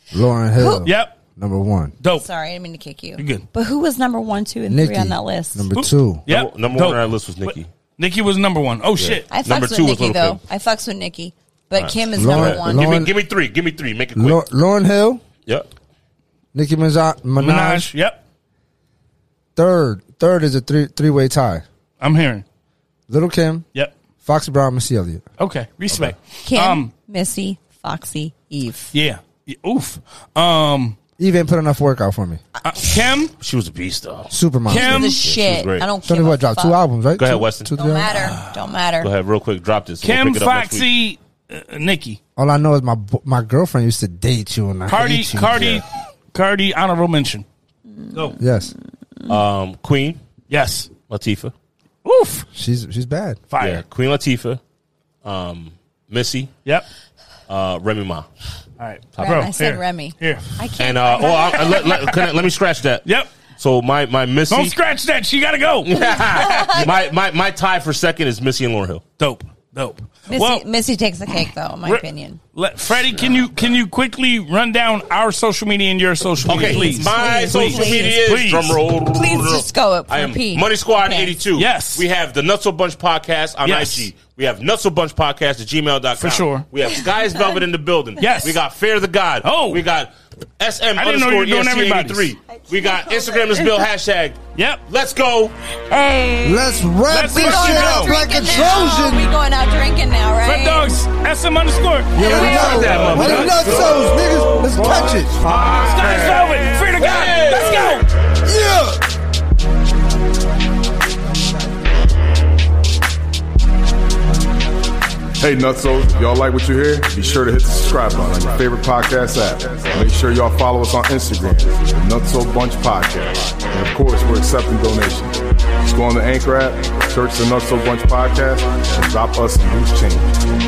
Lauren Hill. Yep. Number one. Dope. Sorry, I didn't mean to kick you. You're good. But who was number one, two, and Nikki three on that list? Number two. Yep. Number- number Dope. one on our list was Nicki. But Nicki was number one. Oh shit. I fucks Number with two was Nikki Lil though. Kim. I fucks with Nikki, but Kim is Lauren- number one. Give me, Lauren- give me three. Give me three. Make it quick. Lau- Lauren Hill. Yep. Nicki Minaj. Minaj. Minaj. Yep. Third. Third is a three three way tie. I'm hearing. Little Kim. Yep. Foxy Brown. Missy Elliott. Okay. Respect. Kim, Um, Missy, Foxy, Eve. yeah. Yeah, Oof. Um. Eve ain't put enough work out for me. uh, Kim. She was a beast though. Supermodel. Kim. The Um, shit. great. I don't Tony care. what dropped two albums, right? Go ahead, Two- Weston. two- Don't matter. Don't matter. Go ahead, real quick. Drop this. We'll Kim. pick it up next week. Foxy. Uh, Nicki. All I know is my bo- my girlfriend used to date you and I Cardi. hate you. Cardi. Cardi. Honorable mention. Go. Yes, Um, Queen Yes. Latifah. Oof. she's she's bad. Yeah, Fire. Queen Latifah. Um, Missy. Yep. Uh, Remy Ma. All right. Rem- Bro, I said here. Remy. Here. I can't. And uh, oh, I, I- let, let, can I- let me scratch that. Yep. So my my Missy. Don't scratch that. She gotta go. my, my my tie for second is Missy and Lauren Hill. Dope. Dope. Missy, well, Missy takes the cake, though, in my Re- opinion. Let, Freddie, can you can you quickly run down our social media and your social media, Okay, please? my Please, social please, media is please. drum roll. Please just go up for I am P. Money Squad Okay. 82. Yes. We have the Nutso Bunch podcast on Yes. IG. We have Nutso Bunch podcast at gmail.com. For sure. We have Skies Velvet in the building. Yes. We got Fear the God. Oh. We got SM I didn't know you underscore E were doing ESC83. We got Instagram is Bill hashtag. Yep. Let's go. Hey. Let's wrap Let's this shit fucking up go. like a now. Trojan. We going out drinking now, right? Red Dogs SM underscore. Yeah, let Let's it do that, go. Let it motherfucker. go, souls, niggas. Let's catch it. Guys, love it. Free to God. Let's go. Yeah. Hey, Nutsos, y'all like what you hear? Be sure to hit the subscribe button on your favorite podcast app. Make sure y'all follow us on Instagram, the Nutso Bunch Podcast. And of course, we're accepting donations. Just go on the Anchor app, search the Nutso Bunch Podcast, and drop us some loose change.